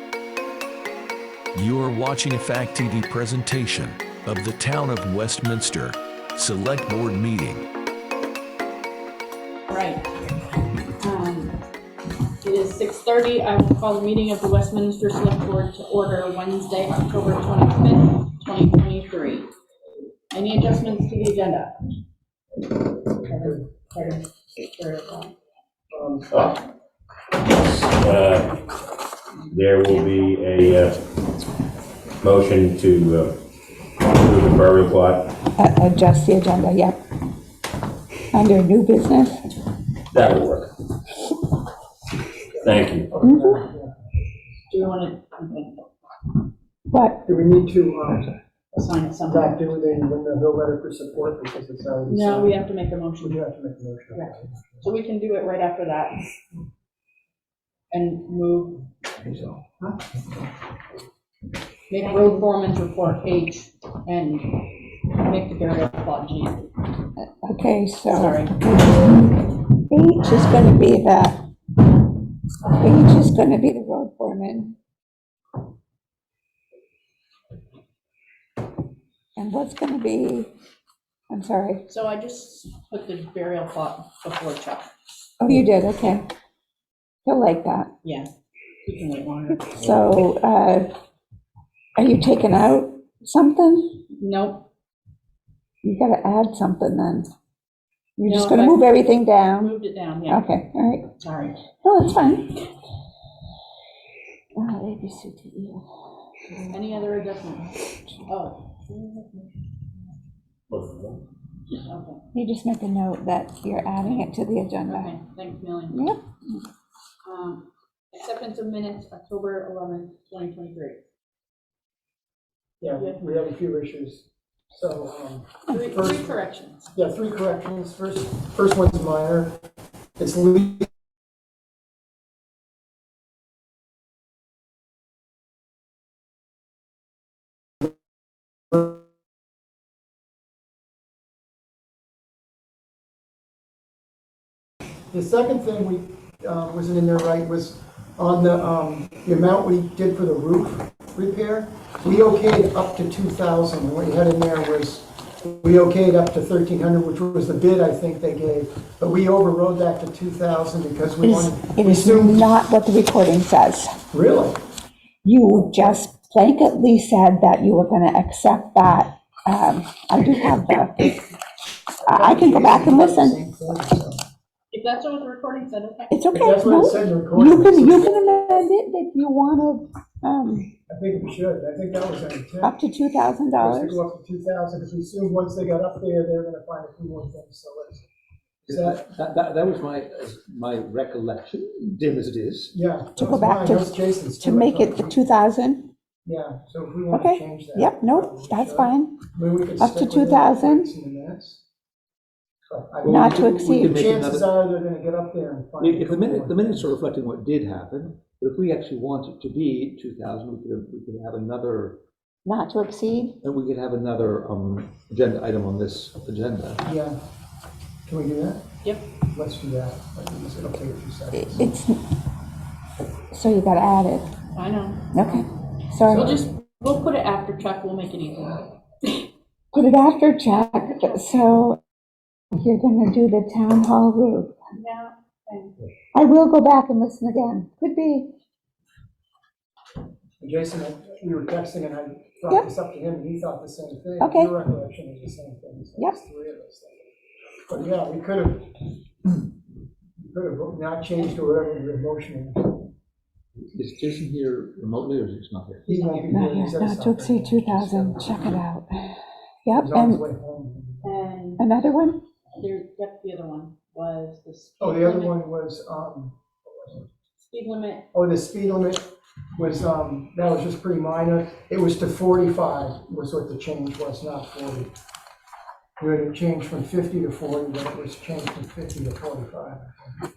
You're watching a Fact TV presentation of the Town of Westminster Select Board Meeting. Right. Um, It is 6:30. I will call the meeting of the Westminster Select Board to order Wednesday, October 25th, 2023. Any adjustments to the agenda? Kevin, Kevin, there it is. Uh, There will be a uh, motion to uh, approve the burial plot. Uh, adjust the agenda, yep. Under new business, That'll work. Thank you. Do you want to but Do we need to um, assign it somewhere? back do the no letter for support because it's already? No, signed? we have to make a motion. We do have to make a motion. So we can do it right after that. And move. Make road foreman's report H and make the burial plot G. okay, so Sorry. H is gonna be the, H is gonna be the road foreman. And what's gonna be, I'm sorry, So I just put the burial plot before Chuck. oh, you did, okay. He'll like that. Yeah. You can wait longer. So, uh, are you taking out something? Nope, You gotta add something then. You're just No, gonna I- move everything down? moved it down, yeah, Okay, all right. sorry. No, that's fine. Uh, A, B, C, D, E, F. Any other adjustments? Oh. Okay, You just make a note that you're adding it to the agenda. okay, thanks, Millie. Yep, Um, Acceptance of minutes, October 11th, 2023. Yeah, we had- we had a few issues. So, um, Three three corrections. yeah, three corrections. First, first one's minor. It's Lee The second thing we, uh, wasn't in there right was on the, um, the amount we did for the roof repair, we okayed up to 2,000, and what you had in there was, we okayed up to 1,300, which was the bid I think they gave, but we overrode that to 2,000 because it we is, wanted, it we is assumed, not what the recording says. really? You just blanketly said that you were gonna accept that. Um, I do have the, I I can go back and listen. If that's what the recording said, okay. It's okay, That's what it no, said in the you recording. can, you can amend it if you wanna, um, I think we should, I think that was our intent. up to two thousand Let's dollars. go up to 2,000, because we assumed once they got up there, they were gonna find a few more things, so let's, is that, That, that, that was my, my recollection, dim as it is. Yeah. To go back to- That's Jason's To too, I make thought. it the two thousand? Yeah, so if we want to Okay, change that. yep, we nope, that's should. fine. I mean, we could Up to stick with it 2,000. in the minutes. But I- Not to We could- we could exceed. make Chances another- are they're going to get up there and find. a If the couple minute, the more. minutes are reflecting what did happen, but if we actually want it to be two thousand, we could, we could have another, Not to exceed? and we could have another, um, agenda item on this agenda. Yeah. Can we do that? Yep. Let's do that. I think it's- It'll take a few seconds. It's, so you gotta add it. I know. Okay, We'll sorry. just, we'll put it after Chuck, we'll make it easier. Put it after Jack, so you're gonna do the town hall roof. Yeah. I will go back and listen again. Could be, And Jason, I- we were texting and I Yep. brought this up to him and he thought the same thing. Okay. Your recollection is the same thing. so Yep. it's three of us. But yeah, we could have, we could have not changed or whatever your motion. Is Jason here remotely or is he not here? He's not gonna not do it, he's here, at not to something. uh, exceed two thousand, check it out. Yep, He's on and his way home. And another one? there, yep, the other one was the speed Oh, the other limit- one was, um, Speed limit, oh, the speed limit was, um, that was just pretty minor. It was to forty-five was what the change was, not forty. We had it changed from fifty to forty, but it was changed from fifty to forty-five.